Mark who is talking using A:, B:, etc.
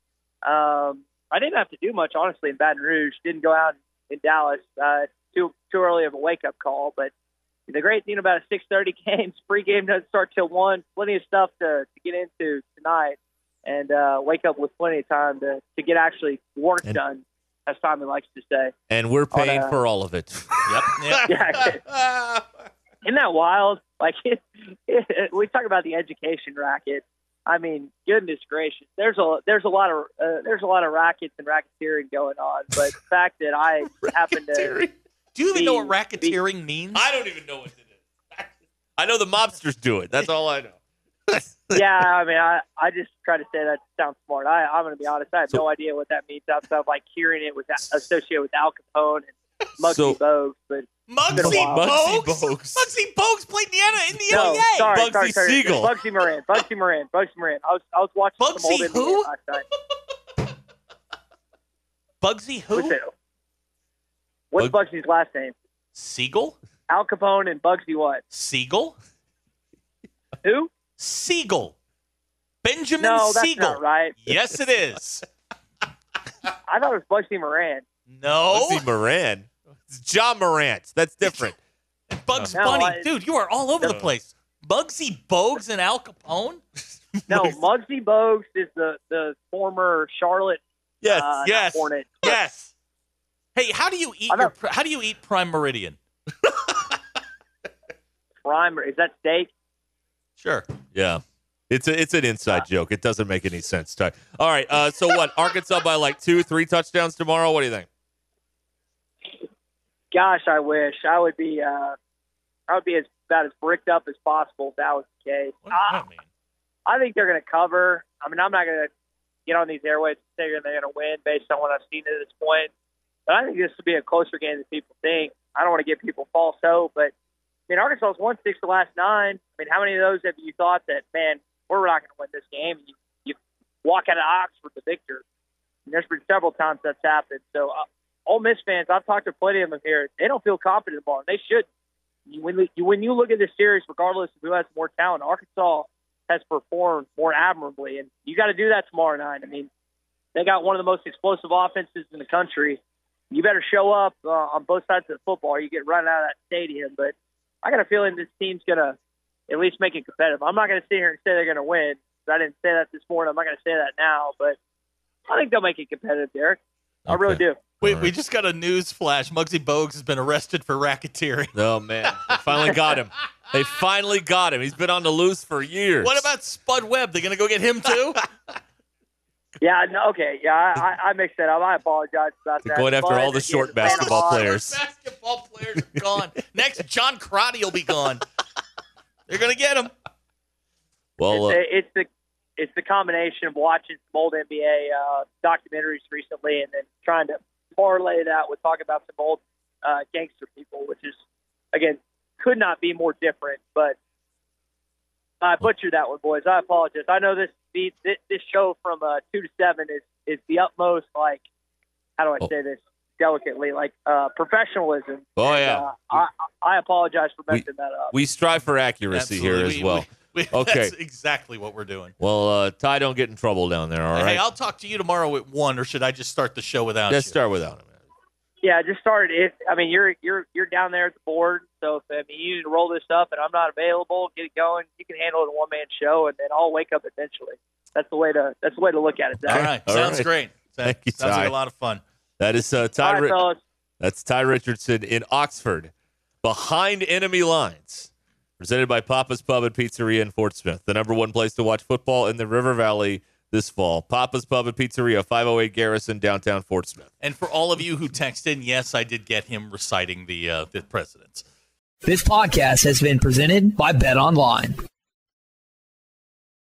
A: Um, I didn't have to do much honestly in Baton Rouge. Didn't go out in Dallas. Uh, too too early of a wake up call. But the great thing about a six thirty game, pregame doesn't start till one. Plenty of stuff to, to get into tonight, and uh, wake up with plenty of time to, to get actually work
B: And-
A: done, as Tommy likes to say.
B: And we're
A: On
B: paying
A: a-
B: for all of it.
C: Yep. yep.
A: Yeah. Isn't that wild? Like it, it, we talk about the education racket. I mean, goodness gracious, there's a there's a lot of uh, there's a lot of rackets and racketeering going on. But the fact that I happen to
C: Do you even know what
A: Be- be-
C: racketeering means?
B: I don't even know what it is. I know the mobsters do it. That's all I know.
A: yeah, I mean, I, I just try to say that sounds smart. I, I'm going to be honest. I have no idea what that means outside of like hearing it with associated with Al Capone and Muggsy
B: So-
A: Bogues. But Been a
C: Muggsy
A: while.
B: Muggsy
C: Bogues.
B: Bogues.
C: Muggsy Bogues played Indiana in the
A: no,
C: NBA.
A: sorry,
B: Bugsy
A: sorry, sorry.
B: Siegel.
A: Bugsy Moran, Bugsy Moran, Bugsy Moran. I was I was watching some old
C: Bugsy
A: NBA
C: who?
A: last night.
C: Bugsy who?
A: What's, it? What's Bugsy's last name?
C: Siegel.
A: Al Capone and Bugsy what?
C: Siegel.
A: Who?
C: Siegel. Benjamin
A: No, that's
C: Siegel.
A: not right.
C: Yes, it is.
A: I thought it was Bugsy Moran.
C: No.
B: Muggsy Moran. It's John Morant. That's different.
C: Bugs
A: No,
C: Bunny.
A: I-
C: Dude, you are all over the place. Bugsy Bogues and Al Capone?
A: No, Muggsy Bogues is the the former Charlotte
B: Yes.
A: uh,
C: yes.
A: Hornet.
C: Yes. Hey, how do you eat
A: I'm
C: your,
A: not-
C: pri- how do you eat prime meridian?
A: Prime is that steak?
C: Sure.
B: Yeah. It's a, it's an inside joke. It doesn't make any sense, Ty. All right. Uh, so what? Arkansas by like two, three touchdowns tomorrow. What do you think?
A: Gosh, I wish I would be. Uh, I would be as about as bricked up as possible if that was the case.
C: What does
A: I,
C: that mean?
A: I think they're going to cover. I mean, I'm not going to get on these airways and say they're going to win based on what I've seen to this point. But I think this will be a closer game than people think. I don't want to give people false hope, but I mean, Arkansas has won six of the last nine. I mean, how many of those have you thought that, man, we're not going to win this game? You, you walk out of Oxford the victor. And there's been several times that's happened. So, uh, Ole Miss fans, I've talked to plenty of them here. They don't feel confident about it. They should. You- When you, when you look at this series, regardless of who has more talent, Arkansas has performed more admirably, and you got to do that tomorrow night. I mean, they got one of the most explosive offenses in the country. You better show up uh, on both sides of the football. Or you get run out of that stadium, but I got a feeling this team's gonna at least make it competitive. I'm not gonna sit here and say they're gonna win. 'cause I didn't say that this morning. I'm not gonna say that now, but I think they'll make it competitive, Derek. I really do.
C: We, we just got a news flash. Muggsy Bogues has been arrested for racketeering.
B: Oh man, they finally got him. They finally got him. He's been on the loose for years.
C: What about Spud Webb? They're gonna go get him too.
A: Yeah, no, okay, yeah, I, I, I mixed that up. I apologize about that.
B: Going after
A: But
B: all the
A: again,
B: short
A: playing a
B: basketball
A: lot.
B: players.
C: Basketball players are gone. Next, John Crotty will be gone. They're gonna get him.
B: Well, uh,
A: It's, it's the it's the combination of watching some old NBA uh, documentaries recently, and then trying to parlay that with talking about some old uh, gangster people, which is again could not be more different. But I butchered that one, boys. I apologize. I know this the, thi- this show from uh, two to seven is is the utmost like how do I say this delicately like uh, professionalism.
B: oh yeah.
A: Uh, I I I apologize for messing that up.
B: we strive for accuracy here as
C: Absolutely. We-
B: well.
C: we- we-
B: okay.
C: That's exactly what we're doing.
B: Well, uh, Ty, don't get in trouble down there. All right.
C: Hey, I'll talk to you tomorrow at one, or should I just start the show without
B: Let's
C: you?
B: start without him.
A: Yeah, I just started. If I mean, you're you're you're down there at the board, so if I mean, you need to roll this up, and I'm not available, get it going. You can handle it in one man show, and then I'll wake up eventually. That's the way to that's the way to look at it. Zach.
C: All right.
B: All
C: Sounds
B: right.
C: great. Sounds,
B: Thank you,
C: sounds
B: Ty.
C: like a lot of fun.
B: That is uh,
A: All
B: Ty.
A: right,
B: Ri-
A: fellas.
B: That's Ty Richardson in Oxford, behind enemy lines. Presented by Papa's Pub and Pizzeria in Fort Smith, the number one place to watch football in the River Valley this fall. Papa's Pub and Pizzeria, 508 Garrison, downtown Fort Smith.
C: And for all of you who texted in, yes, I did get him reciting the uh, the presidents.
D: This podcast has been presented by Bet Online.